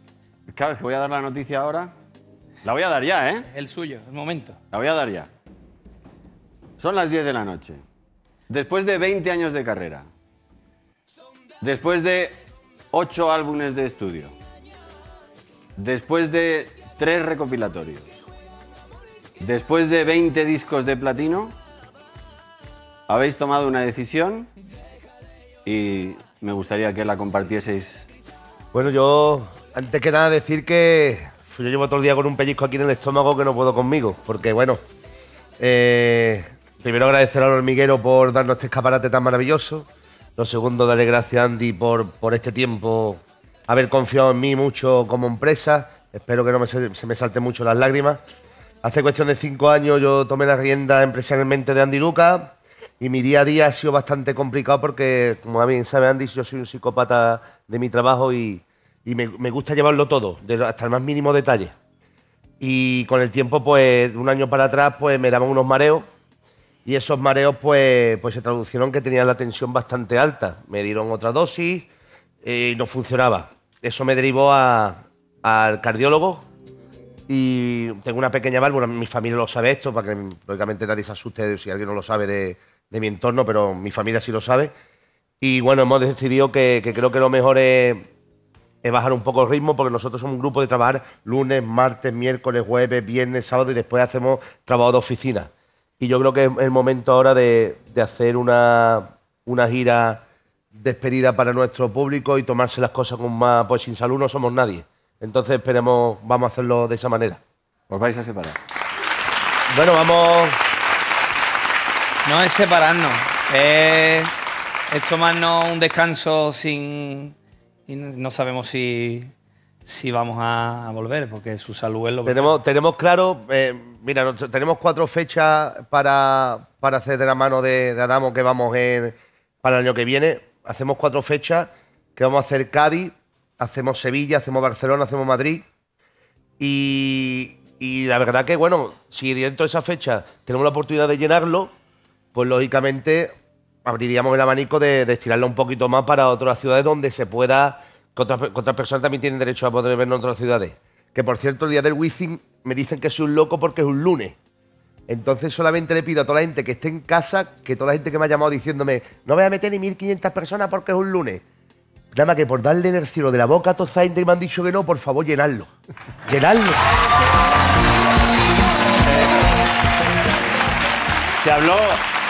Claro, que voy a dar la noticia ahora. La voy a dar ya, ¿eh? 14. El suyo, el momento. La voy a dar ya. Son las 10 de la noche. Después de 20 años de carrera. Después de 8 álbumes de estudio. Después de 3 recopilatorios. Después de 20 discos de platino. Habéis tomado una decisión y me gustaría que la compartieseis. Bueno, yo, antes que nada, decir que yo llevo todo el día con un pellizco aquí en el estómago que no puedo conmigo. Porque, bueno, eh, primero agradecer al hormiguero por darnos este escaparate tan maravilloso. Lo segundo, darle gracias a Andy por, por este tiempo, haber confiado en mí mucho como empresa. Espero que no me se me salten mucho las lágrimas. Hace cuestión de cinco años yo tomé la rienda empresarialmente de Andy Lucas y mi día a día ha sido bastante complicado porque, como bien sabe Andy, yo soy un psicópata de mi trabajo y, y me, me gusta llevarlo todo, hasta el más mínimo detalle. Y con el tiempo, pues, un año para atrás, pues me daban unos mareos y esos mareos, pues, pues se traducieron que tenía la tensión bastante alta. Me dieron otra dosis eh, y no funcionaba. Eso me derivó a- al cardiólogo y tengo una pequeña válvula. Mi familia lo sabe esto, para que lógicamente nadie se asuste si alguien no lo sabe de, de mi entorno, pero mi familia sí lo sabe. Y bueno, hemos decidido que, que creo que lo mejor es, es bajar un poco el ritmo, porque nosotros somos un grupo de trabajar lunes, martes, miércoles, jueves, viernes, sábado y después hacemos trabajo de oficina. Y yo creo que es el momento ahora de, de hacer una, una gira despedida para nuestro público y tomarse las cosas con más, pues sin salud no somos nadie. Entonces esperemos, vamos a hacerlo de esa manera. Os vais a separar. Bueno, vamos. No es separarnos, es, es tomarnos un descanso sin. Y no sabemos si, si vamos a, a volver, porque su salud es lo que. Tenemos, tenemos claro, eh, mira, nos- tenemos cuatro fechas para, para hacer de la mano de, de Adamo que vamos en, para el año que viene. Hacemos cuatro fechas que vamos a hacer Cádiz, hacemos Sevilla, hacemos Barcelona, hacemos Madrid. Y, y la verdad que, bueno, si dentro de esa fecha tenemos la oportunidad de llenarlo, pues lógicamente abriríamos el abanico de, de estirarlo un poquito más para otras ciudades donde se pueda, que otras, personas también tienen derecho a poder vernos en otras ciudades. Que por cierto, el día del Wizzing me dicen que soy un loco porque es un lunes. Entonces solamente le pido a toda la gente que esté en casa, que toda la gente que me ha llamado diciéndome, no voy a meter ni 1.500 personas porque es un lunes. Nada más que por darle el cielo de la boca a toda esa gente que me han dicho que no, por favor, llenarlo. Llenarlo. Se habló